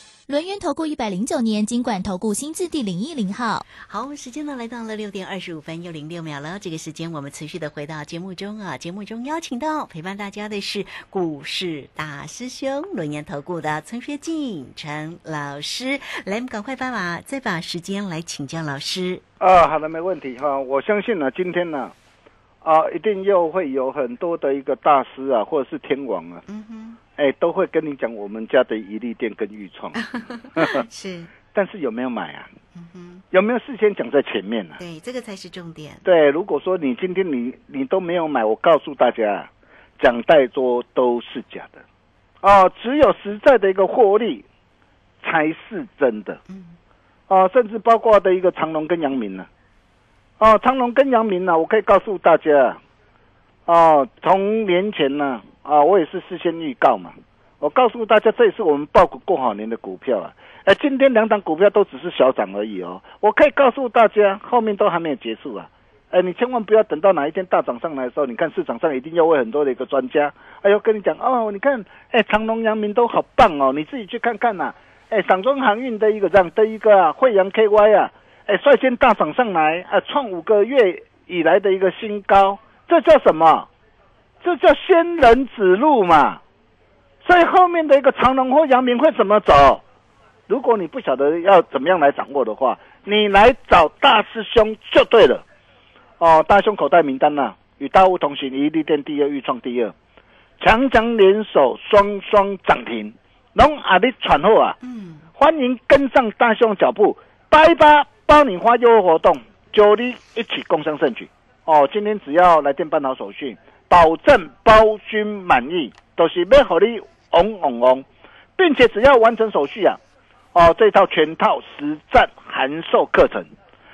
轮源投顾一百零九年金管投顾新字第零一零号。好，时间呢来到了六点二十五分又零六秒了。这个时间我们持续的回到节目中啊，节目中邀请到陪伴大家的是股市大师兄轮研投顾的陈学进陈老师。来，我们赶快把把再把时间来请教老师。啊，好的，没问题哈。我相信呢，今天呢，啊，一定又会有很多的一个大师啊，或者是天王啊，嗯哼，哎，都会跟你讲我们家的一利店跟豫创，是，但是有没有买啊？嗯哼，有没有事先讲在前面呢、啊？对，这个才是重点。对，如果说你今天你你都没有买，我告诉大家，讲太多都是假的，哦，只有实在的一个获利才是真的，嗯，哦，甚至包括的一个长隆跟阳明呢、哦，长隆跟阳明呢、我可以告诉大家，哦，从年前呢，啊，我也是事先预告嘛，我告诉大家，这也是我们报股过好年的股票啊。哎，今天两档股票都只是小涨而已哦。我可以告诉大家，后面都还没有结束啊。哎，你千万不要等到哪一天大涨上来的时候，你看市场上一定要会很多的一个专家，哎呦跟你讲哦，你看，哎，长隆、阳明都好棒哦，你自己去看看呐、哎，散装航运的一个这样的一个啊，惠阳 KY 啊，哎，率先大涨上来，啊，创五个月以来的一个新高，这叫什么？这叫仙人指路嘛。所以后面的一个长龙或阳明会怎么走？如果你不晓得要怎么样来掌握的话，你来找大师兄就对了。哦，大兄口袋名单呐、与大物同行，一利店第二，豫创第二，强强联手，双双涨停，龙阿力传后啊！嗯，欢迎跟上大兄脚步，八一八包你花优惠活动，九力一起共襄盛举。哦，今天只要来电办好手续，保证包君满意，都、是要和你嗡嗡嗡，并且只要完成手续啊，哦，这套全套实战函授课程，